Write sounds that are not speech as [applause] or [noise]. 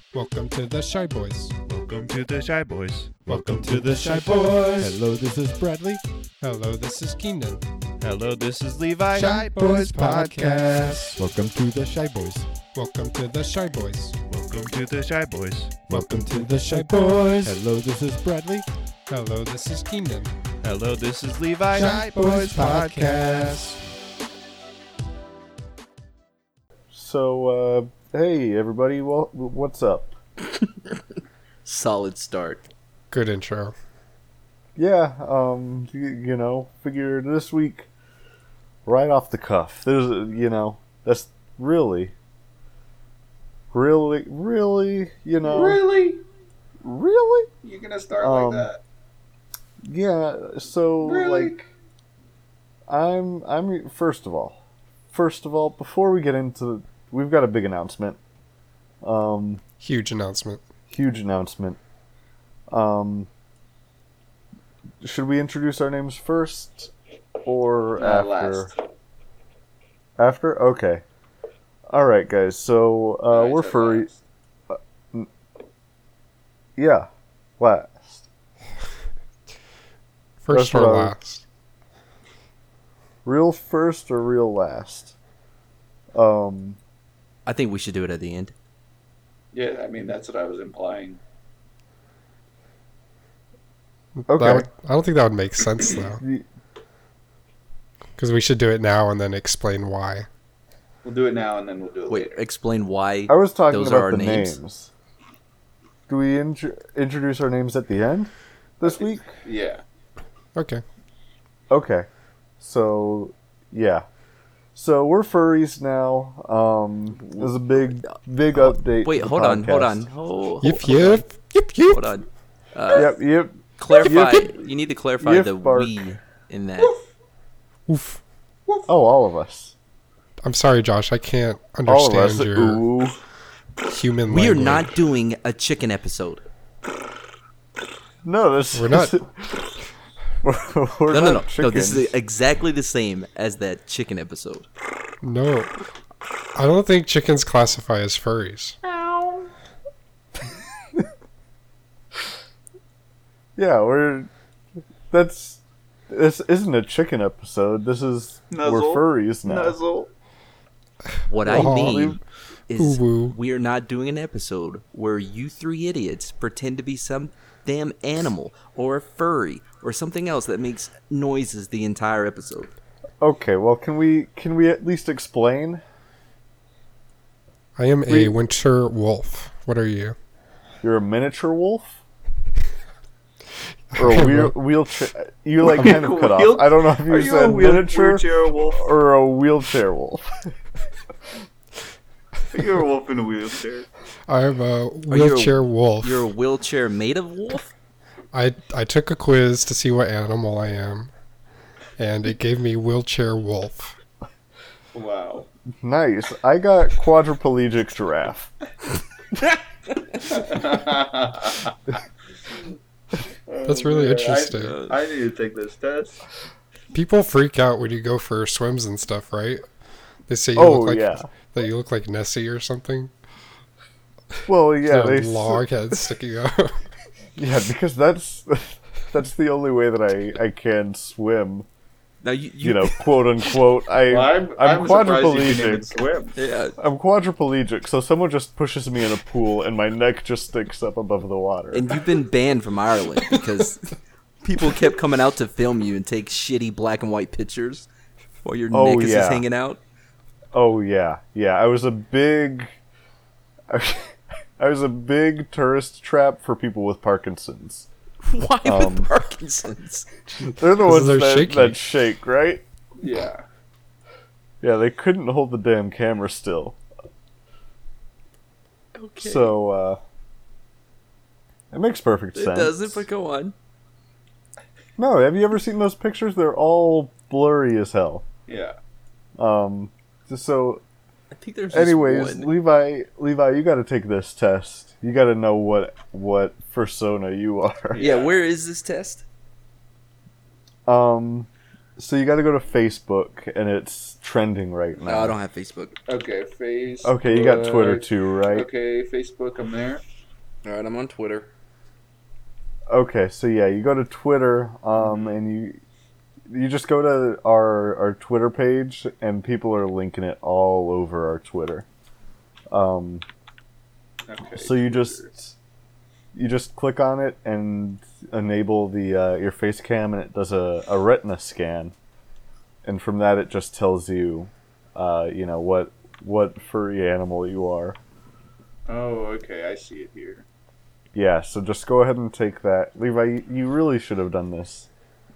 Welcome to the Shy Boys. Welcome to the Shy Boys. Welcome to the Shy Boys. Hello, this is Bradley. Hello, this is Keenan. Hello, this is Levi. Welcome to the Shy Boys. Welcome to the Shy Boys. Welcome to the Shy Boys. Welcome to the Shy Boys. Hello, this is Bradley. Hello, this is Keenan. Hello, this is Levi. So, uh, hey everybody, well, what's up? Solid start. Good intro. Yeah, um, you, you know, figure this week, right off the cuff. There's, uh, you know, that's really, really, really, you know, Really? really, You're gonna start Um, yeah. So, Really? like, I'm, I'm. First of all, first of all, before we get into, we've got a big announcement. Um, Huge announcement. huge announcement. Um, should we introduce our names first or Uh, after? After? Okay. All right, guys. So uh, I we're said furry. Uh, last. Yeah. Last. First That's what or I was- last? Real first or real last? Um. I think we should do it at the end. Yeah, I mean that's what I was implying. Okay. That would, I don't think that would make sense though, [laughs] y- because we should do it now and then explain why. We'll do it now and then we'll do it Wait, later. explain why. I was talking Those are about our the names. names. Do we intro introduce our names at the end this week? Yeah. Okay. Okay. So, yeah. So we're furries now. Um, there's a big, big update. Wait, to the hold on, hold podcast. on, hold, Oh, Yip hold, on, yip yip yip. hold on. Uh, Yep, yep. Clarify. Yip. You need to clarify Yip the bark. we in that. Oof. Oh, all of us. I'm sorry, Josh. I can't All of understand us. your Ooh. human. We are language. not doing a chicken episode. No, this. We're not- [laughs] we're, we're No, not no, no, no. This is chickens. exactly the same as that chicken episode. No, I don't think chickens classify as furries. Yeah, we're. That's. This isn't a chicken episode. This is. Nuzzle. We're furries now. Nuzzle. What I Aw. mean is, Ooh-woo. we are not doing an episode where you three idiots pretend to be some damn animal or a furry or something else that makes noises the entire episode. Okay, well, can we can we at least explain? I am a We- winter wolf. What are you? You're a miniature [laughs] wolf. Or a Okay, wheel, wheelchair. You [laughs] like kind of cut off. I don't know if you Are you said a wheel- miniature wheelchair wolf? or a wheelchair wolf. You're a wolf in a wheelchair. I'm a wheelchair wolf. You're a wheelchair made of wolf. I I took a quiz to see what animal I am, and it gave me wheelchair wolf. Wow. Nice. I got quadriplegic giraffe. That's really interesting. I need to take this test. People freak out when you go for swims and stuff, right? They say you Oh, look like yeah. that you look like Nessie or something. Well, yeah, Yeah, they, s- log head sticking out. [laughs] yeah, because that's [laughs] that's the only way that I I can swim. Now you, You know, quote unquote. I Well, I'm, I'm, I'm, surprised you can even quadriplegic. swim. Yeah, I'm quadriplegic, so someone just pushes me in a pool, and my neck just sticks up above the water. and you've been banned from Ireland [laughs] because people kept coming out to film you and take shitty black and white pictures while your Oh, neck is yeah. just hanging out. Oh yeah, yeah. I was a big, [laughs] I was a big tourist trap for people with Parkinson's. [laughs] Why Um, with Parkinson's? They're the ones they're that, shaky. that shake, right? Yeah. Yeah, they couldn't hold the damn camera still. Okay, So uh, it makes perfect it sense. doesn't. But go on. No, have you ever seen those pictures? They're all blurry as hell. Yeah. Um, so, I think there's just anyways, one. Levi, Levi, you got to take this test. You got to know what what persona you are. Yeah, where is this test? Um, So you got to go to Facebook, and it's trending right now. No, Oh, I don't have Facebook. Okay, face. Okay, you got Twitter too, right? Okay, Facebook. I'm there. All right, I'm on Twitter. Okay, so yeah, you go to Twitter, um, and you you just go to our our Twitter page, and people are linking it all over our Twitter. Um, Okay. so you just you just click on it and enable the uh, your face cam, and it does a, a retina scan, and from that it just tells you, uh, you know what what furry animal you are. Oh, okay. I see it here. Yeah, so just go ahead and take that, Levi. you- You really should have done this